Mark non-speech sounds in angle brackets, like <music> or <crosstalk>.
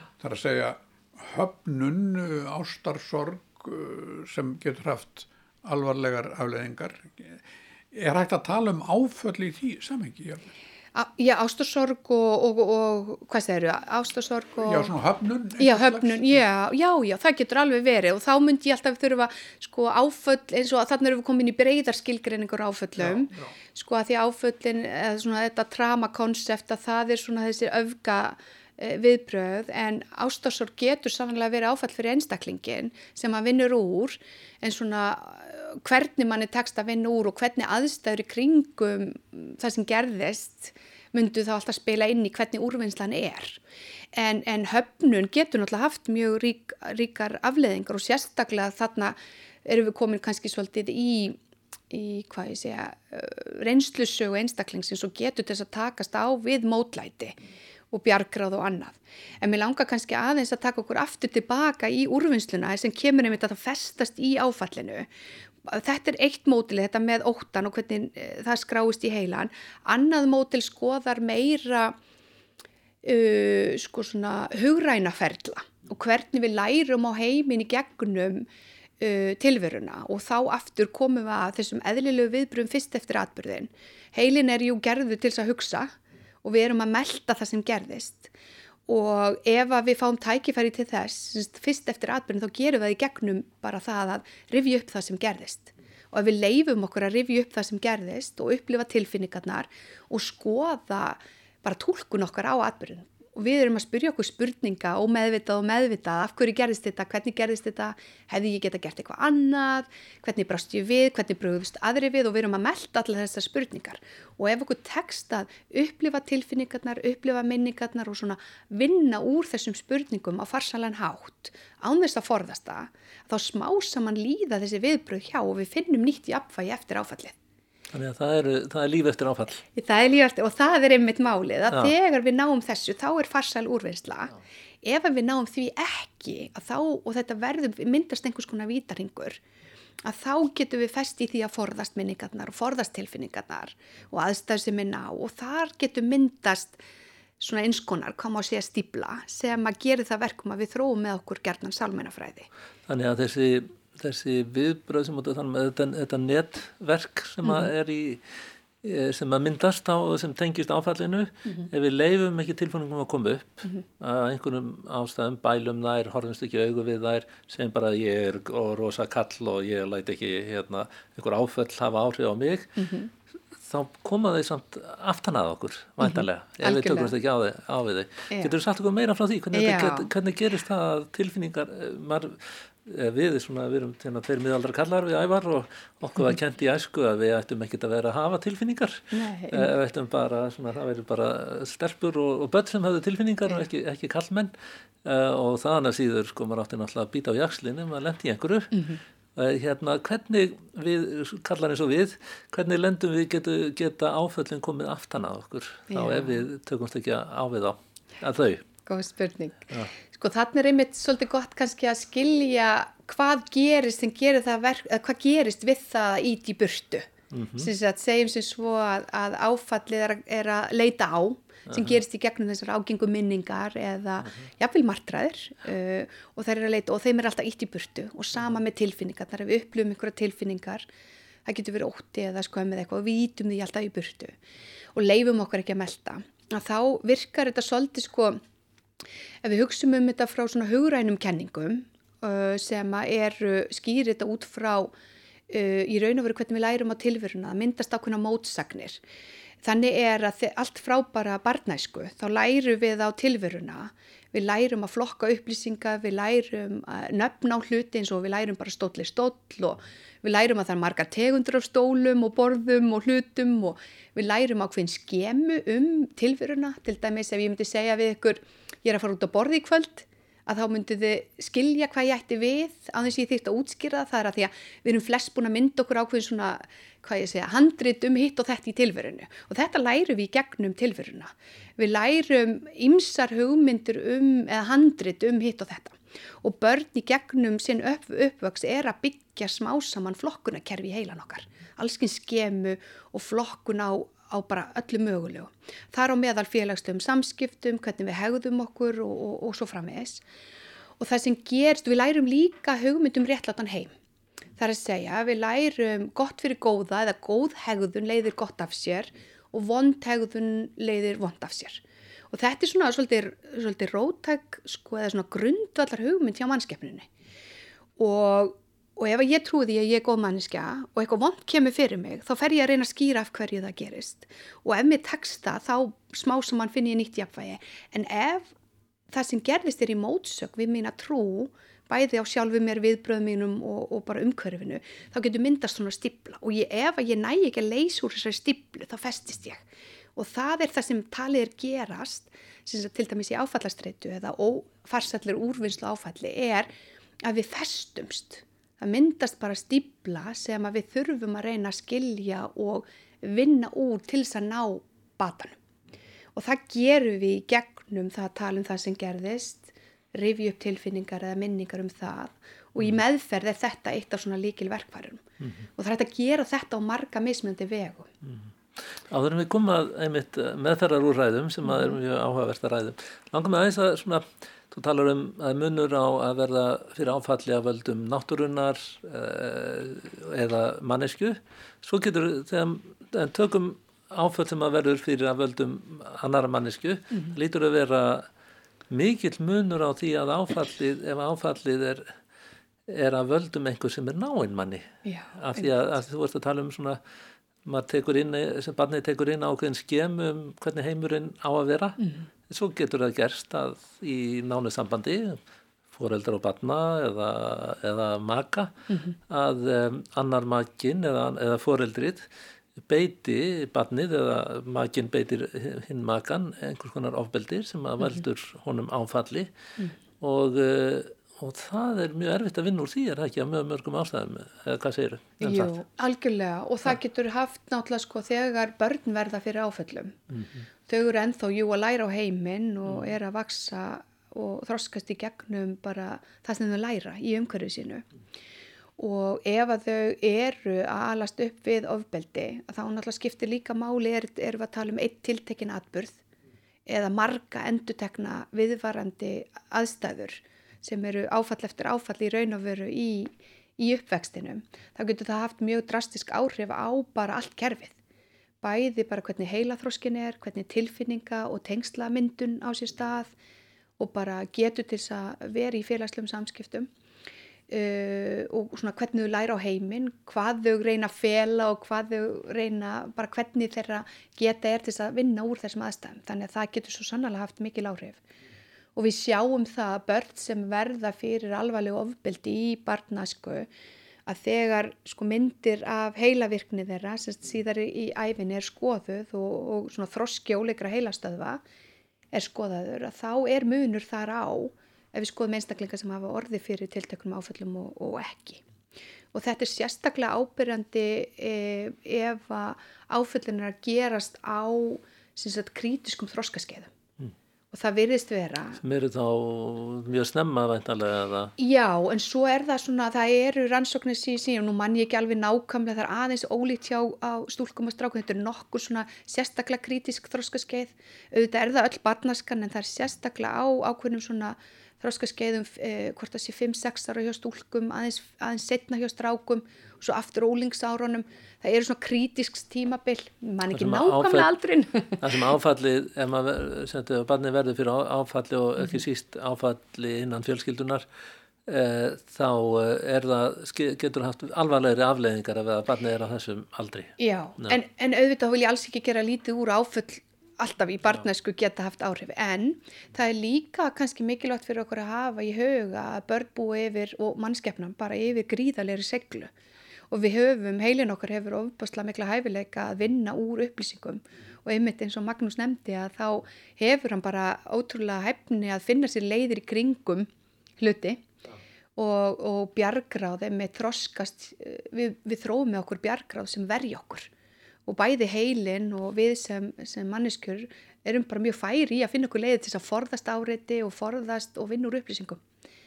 þar að segja höfnun, ástarsorg uh, sem getur haft alvarlegar afleðingar er hægt að tala um áföll í því samengi? Já, ástarsorg og, og, og hvað segir þau? Ástarsorg og... Já, svona höfnun? Já, höfnun, já, já, já, það getur alveg verið og þá myndi ég alltaf þurfa sko áföll eins og þannig erum við komin í breyðarskilgreiningur áföllum já, já. sko að því áföllin, eða svona þetta tramakonsept að það er svona þessi öfga Eh, viðbröð en ástársor getur samanlega verið áfall fyrir einstaklingin sem að vinnur úr en svona eh, hvernig manni tekst að vinna úr og hvernig aðstæður í kringum það sem gerðist myndu þá alltaf spila inn í hvernig úrvinnslan er en, en höfnun getur náttúrulega haft mjög rík, ríkar afleðingar og sérstaklega þarna erum við komin kannski svolítið í í hvað ég segja eh, reynslusögu einstaklingsins og getur þess að takast á við mótlæti og bjargráð og annað. En mér langar kannski aðeins að taka okkur aftur tilbaka í úrvinnsluna sem kemur einmitt að það festast í áfallinu. Þetta er eitt mótil, þetta með óttan og hvernig eh, það skráist í heilan. Annað mótil skoðar meira uh, sko svona hugrænaferla og hvernig við lærum á heimin í gegnum uh, tilveruna og þá aftur komum við að þessum eðlilegu viðbrum fyrst eftir atbyrðin. Heilin er jú gerðu til þess að hugsa og við erum að melda það sem gerðist og ef að við fáum tækifæri til þess, fyrst eftir atbyrjun þá gerum við það í gegnum bara það að rifja upp það sem gerðist. Og ef við leifum okkur að rifja upp það sem gerðist og upplifa tilfinningarnar og skoða bara tólkun okkar á atbyrjun og við erum að spyrja okkur spurninga og meðvitað og meðvitað af hverju gerðist þetta, hvernig gerðist þetta hefði ég geta gert eitthvað annað hvernig brást ég við, hvernig bröðust aðri við og við erum að melda allar þessar spurningar. Og ef okkur tekst að upplifa tilfinningarnar, upplifa minningarnar og svona vinna úr þessum spurningum á farsalan hátt án þess að forðast það, þá smá saman líða þessi viðbröð hjá og við finnum nýtt í apfægi eftir áfallið Þannig að það er, það er líf eftir áfall. Það er líf eftir og það er einmitt málið að Já. þegar við náum þessu þá er farsal úrvinnsla. Já. Ef við náum því ekki þá, og þetta verður myndast einhvers konar vítaringur að þá getum við fest í því að forðast minningarnar og forðast tilfinningarnar og aðstæðu sem er ná og þar getum myndast svona einskonar, koma á sig að stíbla sem að gera það verkum að við þróum með okkur gerðnan sálmennafræði. Þannig að þessi þessi viðbröð sem með þetta, þetta netverk sem mm -hmm. að er í e, sem að myndast á og sem tengist áfallinu mm -hmm. ef við leifum ekki tilfóningum að koma upp mm -hmm. að einhvernum ástæðum bælum þær, horfumst ekki augu við þær sem bara ég er rosa kall og ég læti ekki hérna, einhver áföll hafa áhrif á mig mhm. þá koma þeir samt aftan að okkur væntalega, mhm. ef við tökumst ekki á, á við þau. Getur þú sagt okkur meira frá því? Hvernig, hvernig gerist það að tilfinningar, e, maður Eh, við svona, við erum hérna tveir miðaldra kallar við ævar og okkur var kent í æsku að við ættum ekkert að vera að hafa tilfinningar. Nei, eh, við ættum bara, svona, það verður bara stelpur og, og börn sem hafðu tilfinningar og ekki, ekki kallmenn uh, og þannig að síður sko maður átti náttúrulega að býta á jakslinu maður lendi í einhverju. Mm -hmm. uh, hérna hvernig við, kallar eins og við hvernig lendum við getu, geta áföllin komið aftan að okkur? Já. þá ef við tökumst ekki á við á að þau. Góð spurning. Já Sko þannig er einmitt svolítið gott kannski að skilja hvað gerist, verk, hvað gerist við það að íti burtu. Mm -hmm. Að segjum sem svo að, að áfallið er, er að leita á sem uh -huh. gerist í gegnum þessar ágengu minningar eða uh -huh. jafnvel martraðir uh, og, leita, og þeim er alltaf ítt í burtu og sama með tilfinningar, þar er við upplöfum einhverja tilfinningar, það getur verið ótti eða skömmið eitthvað og við ítum því alltaf í burtu og leifum okkur ekki að melda að þá virkar þetta svolítið sko Ef við hugsim um þetta frá svona hugrænum kenningum uh, sem eru skýrið þetta út frá uh, í raun og veru hvernig við lærum á tilveruna, það myndast ákveðna mótsagnir. Þannig er að allt frá bara barnæsku, þá lærum við á tilveruna, við lærum að flokka upplýsinga, við lærum að nöfna á hluti eins og við lærum bara stóli stóll og við lærum að það er margar tegundur af stólum og borðum og hlutum og við lærum á hvern skemu um tilveruna, til dæmis ef ég myndi segja við ykkur ég er að fara út á borði í kvöld að þá myndið þið skilja hvað ég ætti við á þess að ég þýrt að útskýra það, það er að því að við erum flest búin að mynda okkur ákveðin svona, hvað ég segja, handrit um hitt og þetta í tilverinu og þetta lærum við í gegnum tilveruna. Við lærum ymsar hugmyndir um, eða handrit um hitt og þetta. Og börn í gegnum sinn upp, uppvöks er að byggja smásaman flokkunarkerfi í heilan okkar, allskinn skemu og flokkun á á bara öllu mögulegu. Það er á meðal félagslegum samskiptum, hvernig við hegðum okkur og, og, og svo frammeðis. Og það sem gerst, við lærum líka hugmyndum réttlatan heim. Það er að segja, við lærum gott fyrir góða eða góð hegðun leiðir gott af sér og vond hegðun leiðir vond af sér. Og þetta er svona svolítið, svolítið rótæk sko, eða svona grundvallar hugmynd hjá mannskeppninu. Og og ef ég trúi því að ég er góð manniska og eitthvað vond kemur fyrir mig þá fer ég að reyna að skýra af hverju það gerist. Og ef mér tekst það þá smá sem mann finn ég nýtt jafnvægi. En ef það sem gerðist er í mótsök við mín að trú bæði á sjálfu mér viðbröðum mínum og, og bara umkörfinu þá getur myndast svona stibla og ég, ef ég næ ekki að leysa úr þessari stiblu þá festist ég. Og það er það sem talið er gerast sem til dæmis í áfallastreitu eða farsallur úrvinnslu áfalli er að við festumst það myndast bara stíbla sem að við þurfum að reyna að skilja og vinna úr til þess að ná batanum. Og það gerum við í gegnum það að tala um það sem gerðist, rifju upp tilfinningar eða minningar um það og í mhm. meðferð er þetta eitt af svona líkil verkværum mm -hmm. og það er að gera þetta á marga mismjöndi vegu. Mm -hmm. Áður en við komum að einmitt meðferðar úr ræðum sem að er mjög áhugavert að ræðum, langum að þess að svona Þú talar um að munur á að verða fyrir áfalli að völdum náttúrunnar eh, eða mannesku. Svo getur þegar tökum áfall sem að verður fyrir að völdum annara mannesku, mm -hmm. lítur að vera mikill munur á því að áfallið, ef áfallið er, er að völdum einhver sem er náinn manni. Já, af því að, að þú vorst að tala um svona maður tekur inn, sem barnið tekur inn ákveðin skem um hvernig heimurinn á að vera mm. Svo getur það gerst að í nánu sambandi foreldrar og barna eða, eða maka mm -hmm. að um, annar makin eða, eða foreldrið beiti barnið eða makin beitir hinn makan einhvers konar ofbeldir sem að mhm. veldur honum áfalli mm. og uh, og það er mjög erfitt að vinna úr því er það ekki að mjög mörgum ástæðum eða hvað segir þau? Um Jú, algjörlega og það getur haft náttúrulega sko þegar börn verða fyrir áföllum mm -hmm. Þau eru enþá jú að læra á heiminn og mm. er að vaksa og þroskast í gegnum bara það sem þau læra í umhverfið sínu mm. og ef að þau eru að alast upp við ofbeldi þá náttúrulega skiptir líka máli er, er að tala um eitt tiltekin atburð eða marga endutekna viðvarandi aðstæður sem eru áfall eftir áfall í raun og veru í, í uppvextinum, þá getur það haft mjög drastisk áhrif á bara allt kerfið. Bæði bara hvernig heilaþróskin er, hvernig tilfinninga og tengslamyndun á sér stað og bara getur til þess að vera í félagslegum samskiptum uh, og svona hvernig þau læra á heiminn, hvað þau reyna að fela og hvað þau reyna, bara hvernig þeirra geta er til þess að vinna úr þessum aðstæðum. Þannig að það getur svo sannlega haft mikil áhrif og við sjáum það að börn sem verða fyrir alvarlegu ofbeldi í barnasku að þegar sko myndir af heilavirkni þeirra sem síðar í æfinni er skoðuð og, og svona þroski óleikra heilastöðva er skoðaður að þá er munur þar á ef við skoðum einstaklingar sem hafa orði fyrir tiltökunum áföllum og, og ekki. Og þetta er sérstaklega ábyrjandi e, ef að áföllin er að gerast á sagt, kritiskum þroskaskeiðum og það virðist vera sem eru þá mjög snemma væntalega já en svo er það svona það eru rannsóknir síðan og nú mann ég ekki alveg nákvæmlega það er aðeins ólíkt hjá stúlkum og strákum. Þetta er nokkur svona sérstaklega kritisk þróskaskeið auðvitað er það öll barnaskan en það er sérstaklega á ákveðnum svona þróskaskeiðum eh, hvort það sé 5-6 ára hjá stúlkum aðeins, aðeins setna hjá strákum og svo aftur ólingsárunum það eru svona kritisks tímabill mann ekki nákvæmlega aldrin <laughs> það sem áfallið ef maður barnið verður fyrir áfalli og ekki mhm. síst áfalli innan fjölskyldunar e, þá eh, er það getur haft alvarlegri afleðingar ef að barnið er á þessum aldri. Já, en, en auðvitað vil ég alls ekki gera lítið úr áfall alltaf í barnæsku geta haft áhrif. En það er líka kannski mikilvægt fyrir okkur að hafa í huga að börn búi yfir og mannskeppnum bara yfir gríðalegri seglu og við höfum, heilin okkar hefur ofbásla mikla hæfileika að vinna úr upplýsingum. Og einmitt eins og Magnús nefndi að þá hefur hann bara ótrúlega hæfni að finna sér leiðir í kringum hluti. Og, og bjargráð með þroskast, við, við þróum með okkur bjargráð sem verji okkur og bæði heilin og við sem, sem manneskjur erum bara mjög færi í að finna okkur leiði til að forðast áreiti og forðast og vinna úr upplýsingum.